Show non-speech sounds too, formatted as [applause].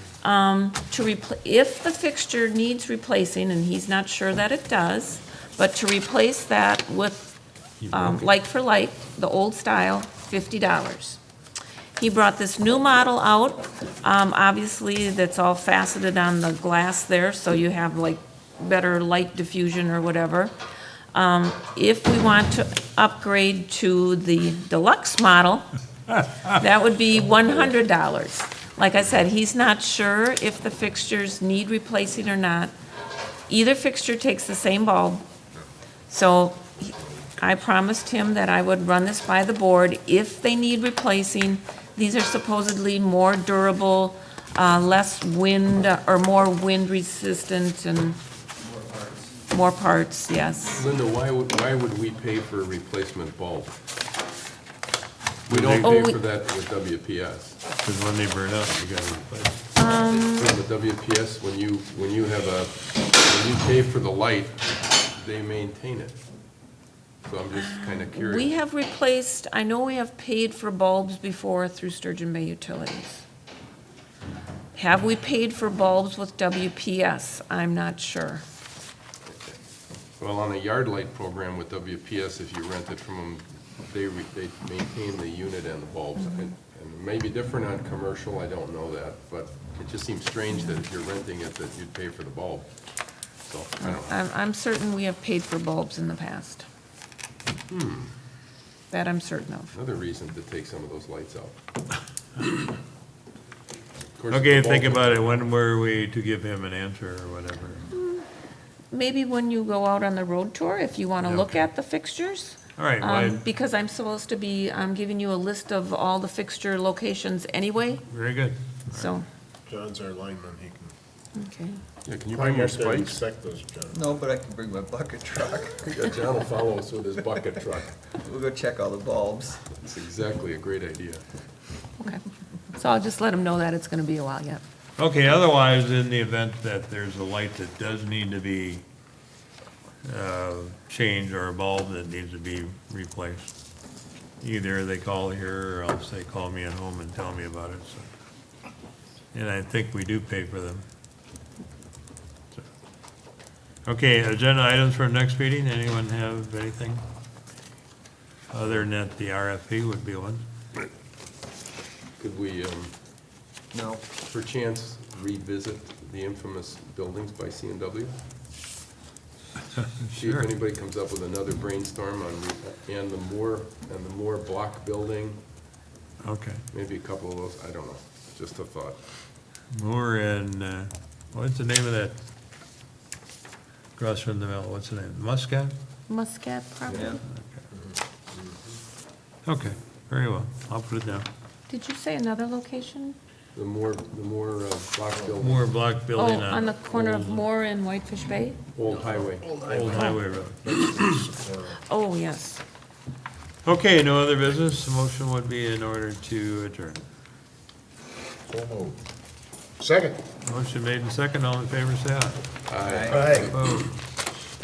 um, to repl, if the fixture needs replacing, and he's not sure that it does, but to replace that with, um, like for like, the old style, fifty dollars. He brought this new model out. Um, obviously, that's all faceted on the glass there, so you have like better light diffusion or whatever. Um, if we want to upgrade to the deluxe model, that would be one hundred dollars. Like I said, he's not sure if the fixtures need replacing or not. Either fixture takes the same bulb. So he- I promised him that I would run this by the board if they need replacing. These are supposedly more durable, uh, less wind, uh, or more wind resistant and more parts, yes. Linda, why would, why would we pay for a replacement bulb? We don't Oh, pay we- for that with WPS. Because when they burn out, you gotta replace. it. Um. With the WPS, when you, when you have a, when you pay for the light, they maintain it. So I'm just kind of curious. We have replaced, I know we have paid for bulbs before through Sturgeon Bay Utilities. Have we paid for bulbs with WPS? I'm not sure. Well, on a yard light program with WPS, if you rent it from them, they, re- they maintain the unit and the bulbs. And and it may be different on commercial, I don't know that, but it just seems strange that if you're renting it, that you'd pay for the bulb. So, I don't know. I'm, I'm certain we have paid for bulbs in the past. That I'm certain of. Another reason to take some of those lights out. Of course, Okay, the think bulb- about it, when were we to give him an answer or whatever? Maybe when you go out on the road tour, if you want to look Okay. at the fixtures. All right, um, why, Because I'm supposed to be, I'm giving you a list of all the fixture locations anyway, very good. so, John's our lineman, he can. okay. Yeah, can you bring your spikes? Dissect those, John. No, but I can bring my bucket truck. [laughs] Yeah, John will follow us with his bucket truck. We'll go check all the bulbs. It's exactly a great idea. Okay, so I'll just let them know that it's gonna be a while yet. Okay, otherwise, in the event that there's a light that does need to be, uh, changed or a bulb that needs to be replaced, either they call here or else they call me at home and tell me about it, so. And I think we do pay for them. So. Okay, agenda items for next meeting, anyone have anything? Other than that, the RFP would be one. Could we, um, No, perchance revisit the infamous buildings by CNW? See if Sure. anybody comes up with another brainstorm on, re- and the Moore, and the Moore Block Building, Okay. maybe a couple of those, I don't know, just a thought. Moore and, uh, what's the name of that? Across from the mill, what's the name? Muscat? Muscat property? yeah. Okay, very well. I'll put it down. Did you say another location? The Moore, the Moore uh, Block Building, Moore Block Oh, Building on the on corner of Moore and Whitefish Bay? Old Highway. Old Highway Road. Oh, yes. Okay, no other business. The motion would be in order to adjourn. Second. Motion made and second. All in favor, say aye. Aye. Opposed?